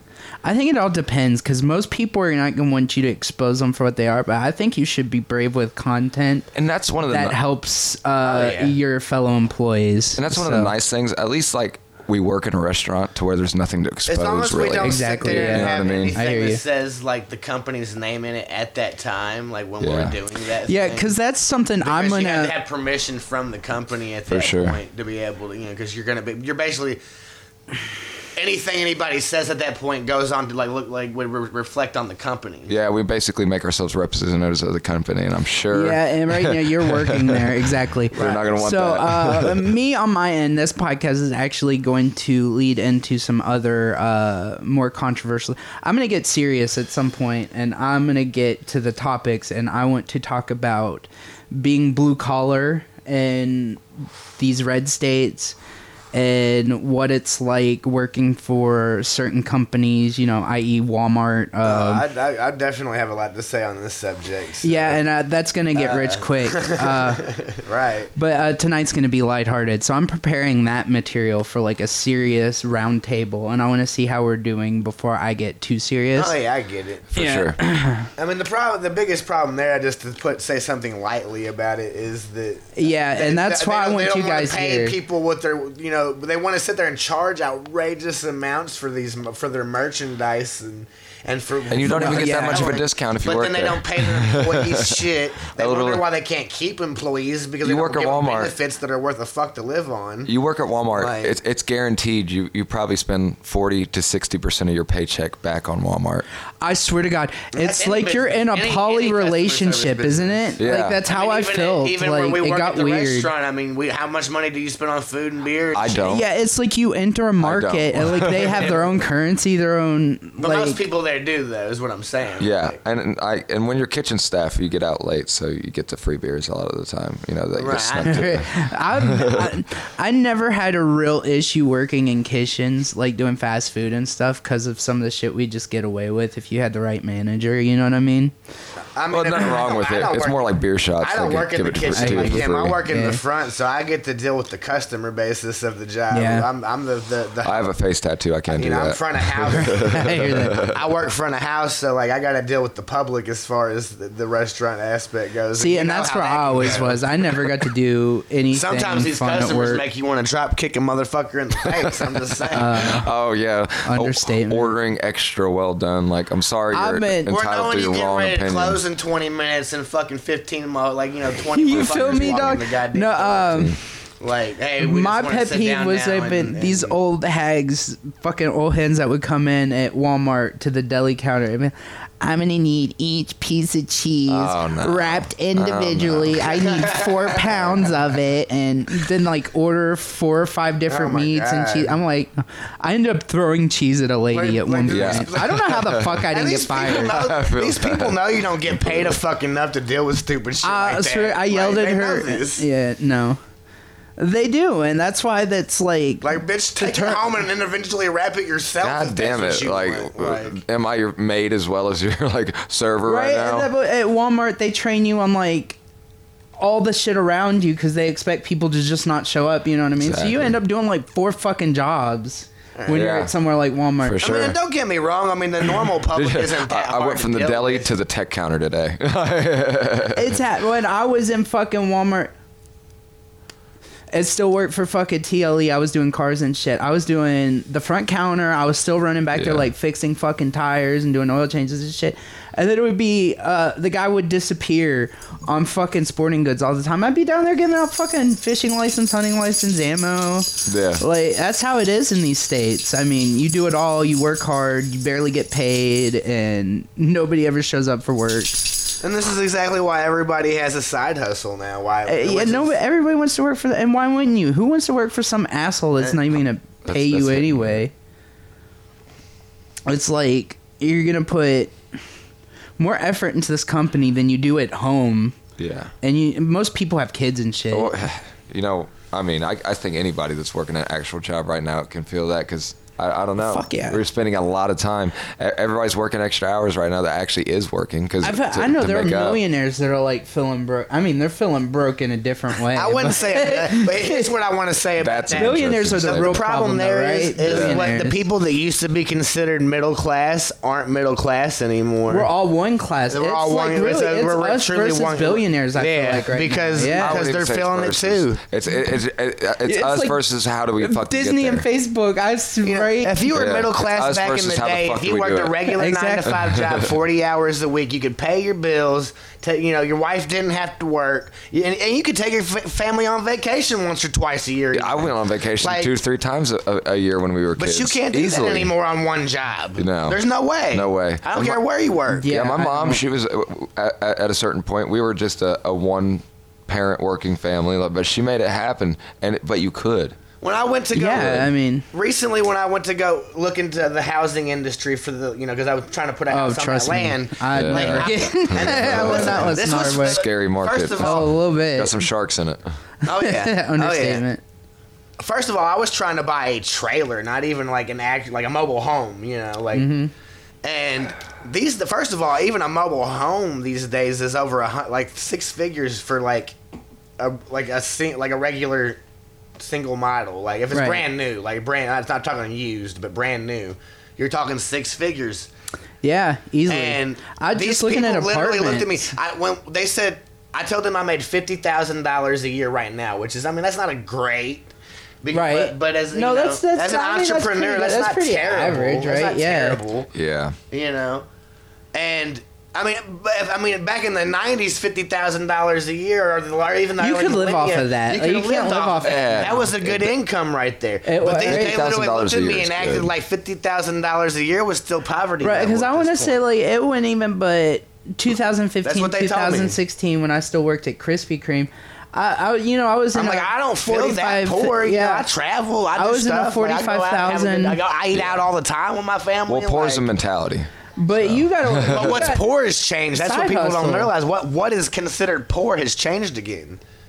I think it all depends because most people are not going to want you to expose them for what they are, but I think you should be brave with content And that's one of the that ni- helps uh, yeah. your fellow employees. Oh, and that's one of So- the nice things. At least like we work in a restaurant to where there's nothing to expose. As long as really. we don't Exactly, sit there and yeah. You know have what I mean? I hear anything you. that says like the company's name in it at that time, like when we're Yeah. doing that. Yeah, thing. because that's something I'm Because going you have to to. have permission from the company at For that sure. point to be able to, you know, because you're gonna be, you're basically anything anybody says at that point goes on to like look like would re- reflect on the company. Yeah, we basically make ourselves representatives of the company, and I'm sure. Yeah, and right now you're working there. Exactly. They're not gonna want so, that. uh, me on my end, this podcast is actually going to lead into some other uh, more controversial. I'm going to get serious at some point, and I'm going to get to the topics, and I want to talk about being blue collar in these red states and what it's like working for certain companies, you know, i.e., Walmart. um, I, I, I definitely have a lot to say on this subject. Oh, so- yeah, and uh, that's gonna get rich Uh. quick. Uh, Right. but uh, tonight's gonna be lighthearted, so I'm preparing that material for like a serious roundtable, and I want to see how we're doing before I get too serious. Oh yeah, I get it. for Yeah. sure. I mean, the problem, the biggest problem there, just to put say something lightly about it, is that Yeah, and that's they- they why I don't- want they don't you wanna guys pay here. People what they're you know they want to sit there and charge outrageous amounts for these for their merchandise and and for And you don't No, even get yeah. that much of a discount if you but work then they there. don't pay their employees shit. They Literally. wonder why they can't keep employees because they You don't work at give them Walmart. benefits that are worth a fuck to live on. You work at Walmart. Right. It's it's guaranteed. You you probably spend forty to sixty percent of your paycheck back on Walmart. I swear to God, it's any like you're in a business- any- poly any customer service relationship, business. isn't it? Yeah. Like that's how I, mean, even, felt. Even like when we it work got at the weird. restaurant, I mean, we, how much money do you spend on food and beer? I don't. Yeah, it's like you enter a market and like they have their own currency, their own But most like people there do though. Is what I'm saying. Yeah, Like, and, and I and when you're kitchen staff, you get out late, so you get the free beers a lot of the time. You know, that Right. gets snuck in. I, I I never had a real issue working in kitchens, like doing fast food and stuff, because of some of the shit we just get away with if you had the right manager. You know what I mean? I mean, Well, I nothing don't- wrong with I it. don't It's work- more like beer I shots. They don't get- work in give the it to- to kitchen you like for him. I free. work in Yeah. the front, so I get to deal with the customer basis of the job. Yeah. I'm, I'm the the, the I have a face tattoo. I can't you do know that. I'm front of house. I hear that. I work front of house, so like I got to deal with the public as far as the, the restaurant aspect goes. See, you and know that's how where that I can always go. was. I never got to do anything. Sometimes these fun at customers work. make you want to drop kick a motherfucker in the face. I'm just saying. Uh, Oh yeah, Oh, Understatement. ordering extra well done. Like I'm sorry, I you're meant- We're We're entitled knowing to you your getting wrong ready to opinion. close in 20 minutes and fucking 15 mo like you know 20. You motherfuckers feel me, walking dog? the goddamn No, door. um, like hey, we my just wanna pet sit peeve down was now they've been and- these and- old hags, fucking old hens that would come in at Walmart to the deli counter. I mean, I'm gonna need each piece of cheese Oh, no. wrapped individually. I need four pounds of it, and then like order four or five different Oh, my meats and God. cheese. I'm like, I ended up throwing cheese at a lady Like- at like one point. these- I don't know how the fuck I And didn't get these people fired. know, feel these bad. people know you don't get paid a fucking enough to deal with stupid shit. I like that. swear, Uh, I yelled Like, at they know her. this. Yeah, no, they do, and that's why that's like Like, bitch, take it home and then eventually wrap it yourself. God if that's damn what it! you Like, want. like, am I your maid as well as your like server right, right, and now? that- but at Walmart they train you on like all the shit around you because they expect people to just not show up. You know what I mean? So you Exactly. end up doing like four fucking jobs when you're Yeah. at somewhere like Walmart. For I sure. mean, and don't get me wrong. I mean, the normal public isn't that I, I hard went from to the deal deli with. to the tech counter today. It's at, when I was in fucking Walmart. It still worked for fucking TLE. I was doing cars and shit. I was doing the front counter. I was still running back there Yeah. like fixing fucking tires and doing oil changes and shit. And then it would be uh, the guy would disappear on fucking sporting goods all the time. I'd be down there giving out fucking fishing license, hunting license, ammo. Yeah. Like that's how it is in these states. I mean, you do it all. You work hard. You barely get paid, and nobody ever shows up for work. And this is exactly why everybody has a side hustle now. Why? Uh, yeah, which no, is- everybody wants to work for that. And why wouldn't you? Who wants to work for some asshole Eh, that's not even going to That's- pay you that's it. anyway? It's like you're going to put more effort into this company than you do at home. yeah. And you, most people have kids and shit. Well, you know, I mean, I, I think anybody that's working an actual job right now can feel that because I, I don't know. Fuck yeah. We're spending a lot of time. E- Everybody's working extra hours right now that actually is working because I've, I know there are millionaires that are like feeling broke. I mean, they're feeling broke in a different way. I wouldn't but- say it, but here's what I want to say about That's that. Billionaires are the The real The problem though, there is right? is what the Billionaires. people that used to be considered middle class aren't middle class anymore. We're all one class. We're it's all like one- really, it's a- it's we're us truly versus one- billionaires. I Yeah, feel like right because- now. I yeah, because they're feeling it too. It's it, it's it, it's It's us like versus how do we fucking Disney get and there. Facebook. I s- You know, right. If you were Yeah. middle class Us back in versus the how the day, fuck if do you we worked do a it? regular Exactly. nine to five job, forty hours a week, you could pay your bills. ta- you know, your wife didn't have to work, and, and you could take your fa- family on vacation once or twice a year. I went on vacation Like- two, three times a, a, a year when we were but kids. you can't do Easily. that anymore on one job. No. there's no way. No way. I don't And care my- where you work. Yeah, Yeah, I my mom, know. she was uh, at, at a certain point. We were just a, a one parent working family, like, but she made it happen. And but you could. When I went to go, yeah, I mean, recently when I went to go look into the housing industry for the you know because I was trying to put a oh house on trust my me, land. I Yeah. never get. I was not This listening was- hard way. Scary market. First of Oh, a all, little bit. Got some sharks in it. oh yeah, Oh, yeah. Understatement. First of all, I was trying to buy a trailer, not even like an act, like a mobile home. You know, like. And these, the first of all, even a mobile home these days is over a hun- like six figures for like a like a sing, like a regular single model. Like if it's Right. brand new, like brand, I'm not talking used, but brand new. You're talking six figures. Yeah, easily. And I'm these just looking at people literally apartments. looked at me. I when they said I told them I made fifty thousand dollars a year right now, which is I mean that's not a great. Be, Right. But, but as you No, know, that's- that's- as an I mean, that's pretty entrepreneur, good. that's, That's not pretty terrible. average, That's right? not Yeah. terrible. Yeah. You know, and. I mean, but if- I mean, back in the '90s, fifty thousand dollars a year, or, the, or even the You early could live off millennia, of that. Like, You, could you have can't lived live off off- that. Yeah. That was a good income right there. It but was. these they literally $8,000 looked a at year me is and acted good. like fifty thousand dollars a year was still poverty. Right, level because at I want to this say point. like it went even, but 2015, That's what they told me. 2016, when I still worked at Krispy Kreme, I, I you know, I was. In I'm like, a I don't feel 45 that poor. Yeah, Yeah, I travel. I, I do was in a stuff. Like, I go out and have a 45,000 good- I go I eat out all the time with my family. Well, poor like, is a mentality. but you gotta. But what's poor has changed. That's what Side people hustle. don't realize. What what is considered poor has changed again.